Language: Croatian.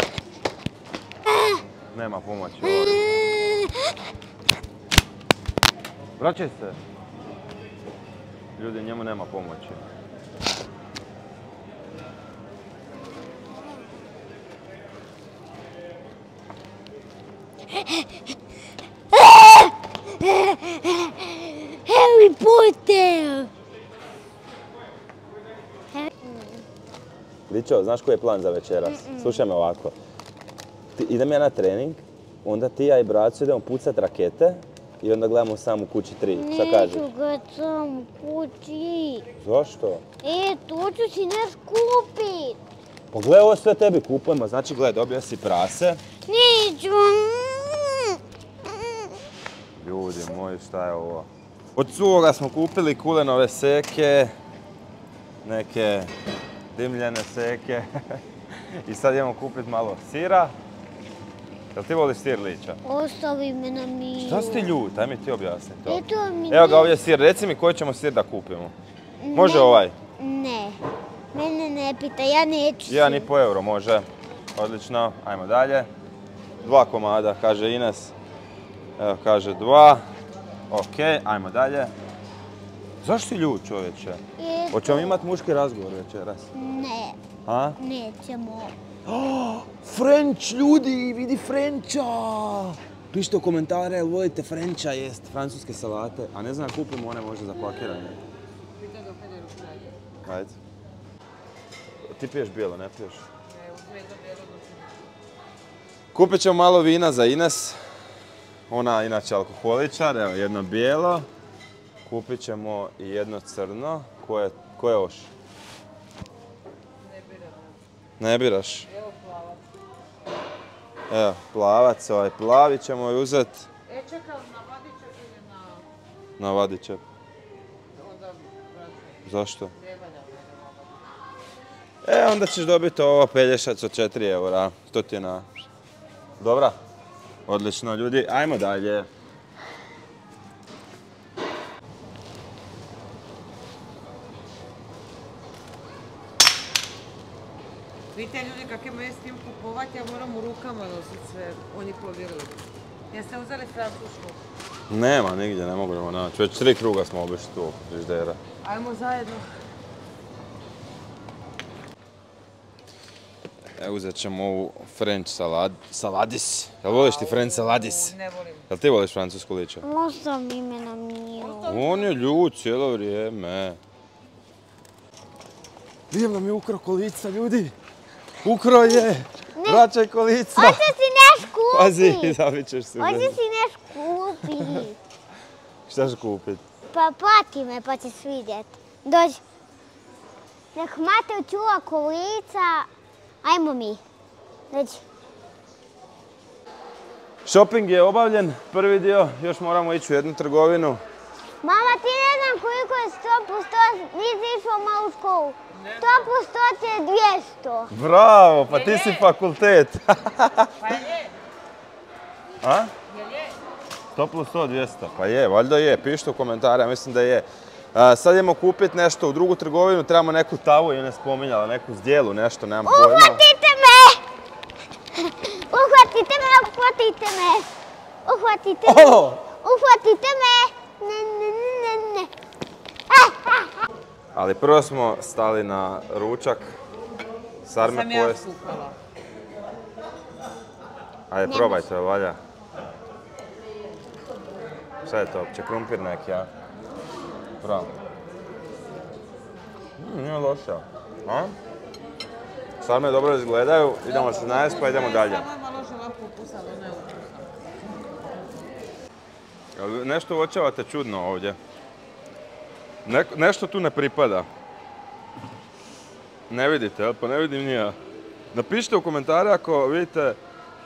Nema pomoći ovdje. Vraćaj se. Ljudi, njemu nema pomoći. Harry Potter. Ličo, znaš koji je plan za večeras? Slušaj me ovako. Idem ja na trening, onda ti ja i braco idemo pucat rakete i onda gledamo sam u kući tri. Šta kažeš? Neću ga sam u kući. Zašto? E, tu ću si nešto kupit. Pa gle, ovo sve tebi kupujemo. Znači, gle, dobio si prase. Neću. Ljudi moji, šta je ovo? Od suvoga smo kupili kulenove seke, neke dimljene seke i sad idemo kupiti malo sira. Jel ti voliš sir liča? Ostavi me na miru. Šta si ti ljut? Aj mi ti objasni to. Eto mi Evo ga ovdje je sir, reci mi koji ćemo sir da kupimo. Može Ne. ovaj? Ne. Mene ne pita, ja neću. Jedan i si. po euro, može. Odlično, ajmo dalje. Dva komada, kaže Ines. Evo, kaže dva. Ok, ajmo dalje. Zašto si ljut čovječe? Hoćemo imati muški razgovor večeras? Ne, A? nećemo. French, ljudi, vidi Frencha! Pišite u komentare, volite Frencha jest, francuske salate, a ne znam, kupimo one možda za pakiranje. Pitaj ga kad je ručanje. Ajde. Ti piješ bijelo, ne piješ? Ne, uzme jedno bijelo Kupit ćemo malo vina za Ines. Ona je inače alkoholičar, evo jedno bijelo. Kupit ćemo i jedno crno. Koje, koje još? ne bira. Ne biraš? Evo plavac. Ovaj plavi ćemo ju uzet E, čekaj, na vadičak ili na... na vadiće. Onda, Zašto? malo. E, onda ćeš dobiti ovo pelješac od 4 eura. To ti je na... Dobra? Odlično, ljudi. Ajmo dalje. Vidite ljudi kak imaju s njim kupovati, ja moram u rukama nositi sve, oni povjerili. Jeste uzeli francusku? Nema, nigdje ne mogu naći. Već tri kruga smo obišli tu oko frižidera. Ajmo zajedno. E, uzet ćemo ovu French salad, saladis. Jel voliš ti French saladis? Ne volim. Jel ti voliš francusku liča? Ostavi me na miru. On je ljud cijelo vrijeme. Vidim da mi je ukro kolica, ljudi. Ukro je! Vraćaj kolica! Hoće si neš kupit. Pazi, zabit ćeš se. Hoće si neš kupit. Šta ćeš kupit? Pa plati me pa ćeš vidjet. Dođi. Nek Mateo čuva kolica. Ajmo mi. Dođi. Shopping je obavljen, prvi dio, još moramo ići u jednu trgovinu. Mama, ti znam koliko je 100 plus 100, nisi išao malo u školu. 100 plus 100 je 200. Bravo, pa ti si fakultet. Pa je, A? je? 100 plus 100, 200. Pa je, valjda je, pišite u komentare, ja mislim da je. A, sad idemo kupiti nešto u drugu trgovinu, trebamo neku tavu, je ne spominjala, neku zdjelu, nešto, nemam pojma. Uhvatite me! Uhvatite me, uhvatite me! Uhvatite me! Uhvatite me! Ne, ne, ne. Ali prvo smo stali na ručak. Sarme Sam ja pojest. Ajde, probajte, valja. Šta je to uopće? Krumpir neki, ja? Bravo. Mm, nije loše. A? Sarme dobro izgledaju, idemo se najest pa idemo dalje. Nešto uočavate čudno ovdje. Nešto tu ne pripada. Ne vidite, jel? Pa ne vidim ni ja. Napišite u komentare ako vidite